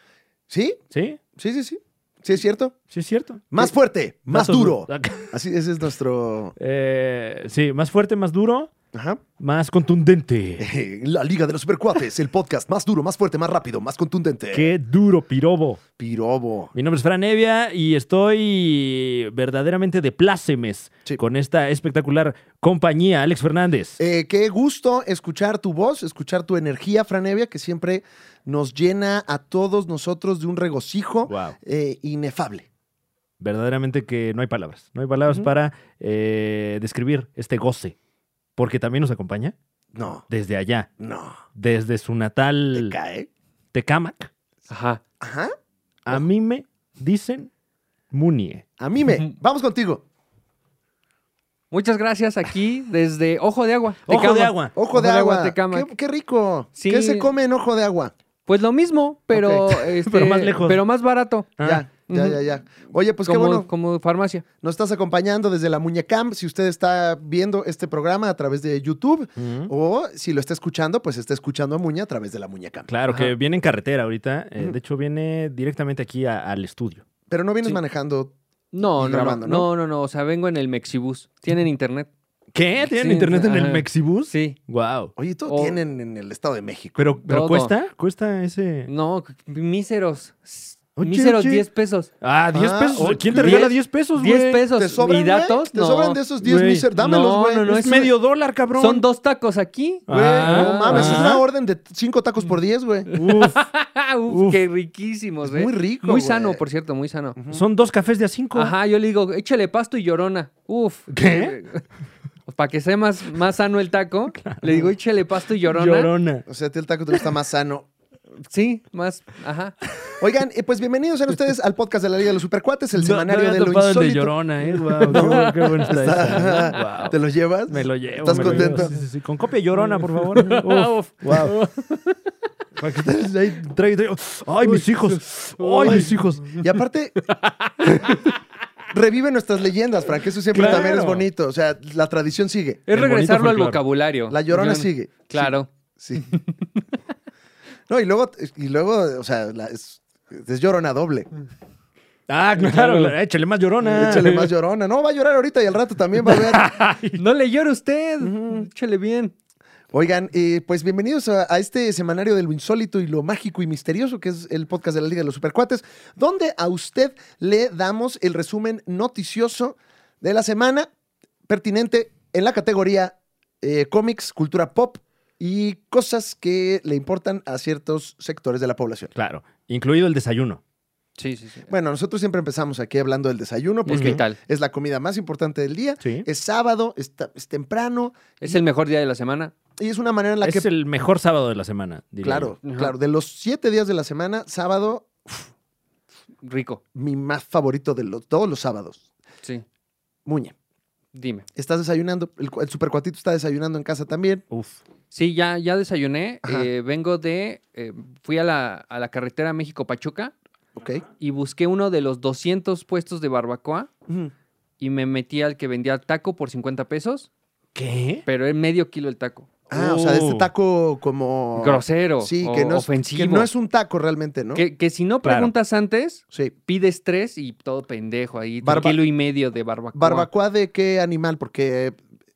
¿Sí? ¿Sí? Sí, sí, sí. Sí, es cierto. Sí, es cierto. Más fuerte, más Datos- duro. Así, ese es nuestro. Eh, sí, más fuerte, más duro, Ajá. más contundente. Eh, La Liga de los Supercuates, el podcast más duro, más fuerte, más rápido, más contundente. Qué duro, pirobo. Pirobo. Mi nombre es Fran Evia y estoy verdaderamente de plácemes Sí. con esta espectacular compañía. Alex Fernández. Eh, qué gusto escuchar tu voz, escuchar tu energía, Franevia, que siempre nos llena a todos nosotros de un regocijo Wow. eh, inefable. Verdaderamente que no hay palabras. No hay palabras Ujú. para eh, describir este goce. Porque también nos acompaña No, desde allá, no. desde su Te natal cae. Tecámac. Ajá. Ajá. A mí me dicen Munie. A mí me. Ujú. Vamos contigo. Muchas gracias aquí desde Ojo de Agua. Ojo de Tecama. agua. Ojo de agua. Tecama. qué, qué rico. Sí. ¿Qué se come en ojo de agua? Pues lo mismo, pero, este, Pero más lejos. pero más barato. Ah, Ya, ya, Ujú. ya, ya. Oye, pues qué como, bueno. como farmacia. Nos estás acompañando desde la Muñecam. Si usted está viendo este programa a través de YouTube ujú. o si lo está escuchando, pues está escuchando a Muña a través de la Muñecam. Claro, Ajá. que viene en carretera ahorita. eh, Ujú. de hecho, viene directamente aquí a- al estudio. Pero no vienes Sí. manejando. No, Y no, grabando, no, ¿no? no, no, no. O sea, vengo en el Mexibus. Tienen internet. ¿Qué? ¿Tienen Sí, internet en el ajá. Mexibus? Sí. Wow. Oye, todo O- tienen en el Estado de México. Pero, pero Todo. cuesta, cuesta ese. No, míseros. S- Oye, míseros oye. 10 pesos. Ah, 10 Ah, pesos. oye, ¿Quién te diez- regala 10 pesos, güey? 10 pesos. ¿Te sobran, ¿Y güey? datos? ¿Te no. sobran de esos 10 Güey. miser? Dámelos, No, güey. no, no, Es eso- medio dólar, cabrón. Son dos tacos aquí. Güey, Ah, no mames, es ah. una orden de 5 tacos por 10, güey. Uf, Uf, Uf. qué riquísimos, Es ¿eh? muy rico, Muy güey. sano, por cierto, muy sano. son dos cafés de a 5. Ajá, yo le digo, échale pasto y llorona. Uf. eh, ¿Qué? Para que sea más, más sano el taco, le digo, échale pasto y llorona. Llorona. O sea, a ti el taco te gusta más sano. Sí, más. Ajá. Oigan, eh, pues bienvenidos sean ustedes al podcast de la Liga de los Supercuates, el No- semanario no había de lo topado el de insólito. Llorona, ¿eh? Guau, qué, bueno- qué bueno está eso, ¿eh? Guau. ¿Te lo llevas? Me lo llevo. ¿Estás me lo llevo. contento? Sí, sí, sí. Con copia llorona, por favor. Uf. Wow. Para que estés ahí, trae, trae. Ay, mis hijos. Ay, mis hijos. Y aparte, revive nuestras leyendas, Frank. Eso siempre Claro. también es bonito. O sea, la tradición sigue. Es El regresarlo bonito al folclore. vocabulario. La llorona Yo- sigue. Claro. Sí. No, y luego, y luego o sea, la- es, es llorona doble. Ah, claro. claro. Échale más llorona. Échale más llorona. No, va a llorar ahorita y al rato también va a ver. No le llore usted. Échale bien. Oigan, eh, pues bienvenidos a, a este semanario de lo insólito y lo mágico y misterioso que es el podcast de la Liga de los Supercuates, donde a usted le damos el resumen noticioso de la semana pertinente en la categoría eh, cómics, cultura pop y cosas que le importan a ciertos sectores de la población. Claro. Incluido el desayuno. Sí, sí, sí. Bueno, pues nosotros siempre empezamos aquí hablando del desayuno Es porque vital. es la comida más importante del día. Sí. Es sábado, está- es temprano Es el mejor día de la semana. y es una manera en la que es el mejor sábado de la semana. diría Claro, Ajá. claro. De los siete días de la semana, sábado, Rico. mi más favorito de los- todos los sábados. Sí. Muñe, Dime. estás desayunando, el, cu- el supercuatito está desayunando en casa también. yo. Uf. Sí, ya, ya desayuné. Ajá. Eh, vengo de. eh, fui a la, a la carretera México-Pachuca Ok. y busqué uno de los 200 puestos de barbacoa y me metí al que vendía taco por 50 pesos, ¿Qué? pero es medio kilo el taco. Ah, o sea, de este Oh. taco como... Grosero. Oh. Sí, o que no, es, ofensivo. que no es un taco realmente, ¿no? Que, que si no Claro. preguntas antes, Sí. pides tres y todo pendejo ahí. Barba- kilo y medio de barbacoa. ¿Barbacoa de qué animal? Porque...